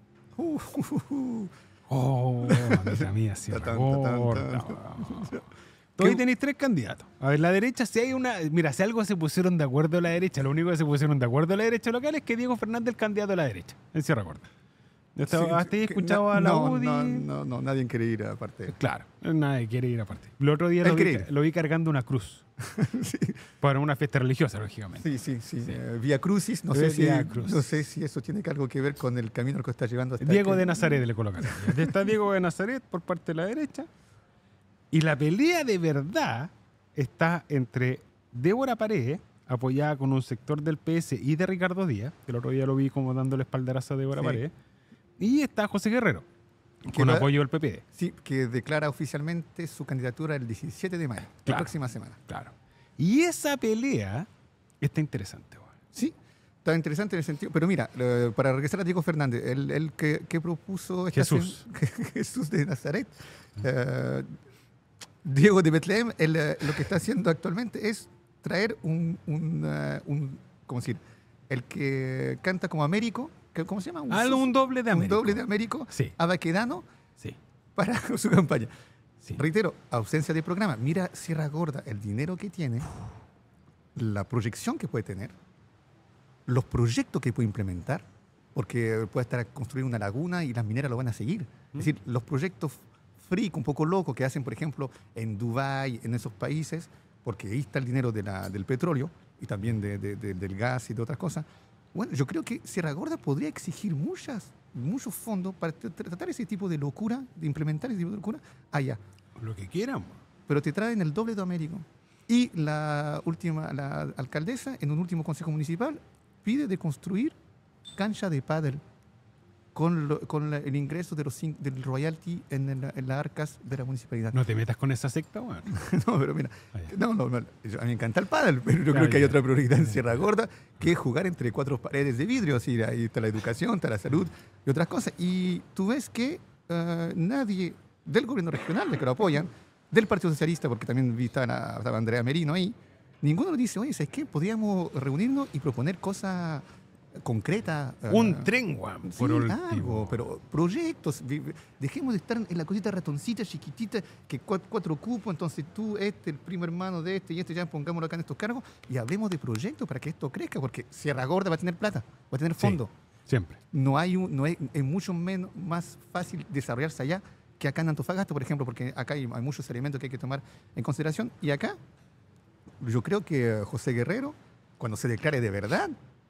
Uh, uh, uh. Oh, mamita mía, Sierra Gorda. Hoy ¿Qué- tenéis tres candidatos. A ver, la derecha, si hay una. Mira, si algo se pusieron de acuerdo a la derecha, lo único que se pusieron de acuerdo a la derecha local es que Diego Fernández es candidato a la derecha, en Sierra Gorda. ¿Has escuchado a la no, UDI? No, no, no, nadie quiere ir aparte. Claro, nadie quiere ir aparte. El otro día lo vi, lo vi cargando una cruz. Sí. Para una fiesta religiosa, lógicamente. Sí, sí, sí. Sí. Eh, Vía Crucis, no sé, si, Crucis. no sé si eso tiene algo que ver con el camino que está llevando hasta Diego aquí. de Nazaret le colocaron. Ya Está Diego de Nazaret por parte de la derecha. Y la pelea de verdad está entre Débora Paredes, apoyada con un sector del PS y de Ricardo Díaz, que el otro día lo vi como dándole espaldarazo a Débora Sí. Paredes, y está José Guerrero, con va- apoyo del PPD. Sí, que declara oficialmente su candidatura el 17 de mayo, la próxima semana. Claro. Y esa pelea está interesante. Sí, está interesante en el sentido. Pero mira, eh, para regresar a Diego Fernández, él, él que, que propuso Jesús. sem- Jesús de Nazaret. eh, Diego de Betlehem, él, eh, lo que está haciendo actualmente es traer un, un, un- ¿cómo decir? El que canta como Américo, ¿cómo se llama? Ah, un doble de un Américo. doble de Américo, Sí, a Baquedano, sí, para su campaña. sí. Reitero, ausencia de programa. Mira Sierra Gorda, el dinero que tiene, la proyección que puede tener, los proyectos que puede implementar, porque puede estar a construir una laguna y las mineras lo van a seguir. ¿Mm? Es decir, los proyectos freak, un poco locos, que hacen, por ejemplo, en Dubái, en esos países, porque ahí está el dinero de la- del petróleo y también de- del gas y de otras cosas. Bueno, yo creo que Sierra Gorda podría exigir muchas, muchos fondos para tra- tratar ese tipo de locura, de implementar ese tipo de locura allá Lo que quieran. pero te traen el doble de Américo. Y la última, la alcaldesa, en un último consejo municipal, pide de construir cancha de pádel con, lo- con la- el ingreso de los, cin- del royalty en, en las arcas de la municipalidad. No, No te metas con esa secta, weón. pero mira, Ah, no, no, no, a mí me encanta el pádel, pero yo Ya, creo que hay otra prioridad en Sierra. Gorda que es jugar entre cuatro paredes de vidrio. Así, ahí está la educación, está la salud y otras cosas. Y tú ves que eh, nadie del gobierno regional, de que lo apoyan, del Partido Socialista, porque también estaba, estaba Andrea Merino ahí, ninguno dice, oye, ¿sabes qué? Podríamos reunirnos y proponer cosas concretas. eh, Un tren, weón, Sí, por algo, pero proyectos. Dejemos de estar en la cosita ratoncita chiquitita, que cua- cuatro, cupos, entonces tú, este, el primo hermano de este y este, ya pongámoslo acá en estos cargos y hablemos de proyectos para que esto crezca, porque Sierra Gorda va a tener plata, va a tener Sí. fondo. Siempre. No hay, un- no hay es mucho menos, más fácil desarrollarse allá que acá en Antofagasta, por ejemplo, porque acá hay, hay muchos elementos que hay que tomar en consideración. Y acá, yo creo que José Guerrero, cuando se declare de verdad,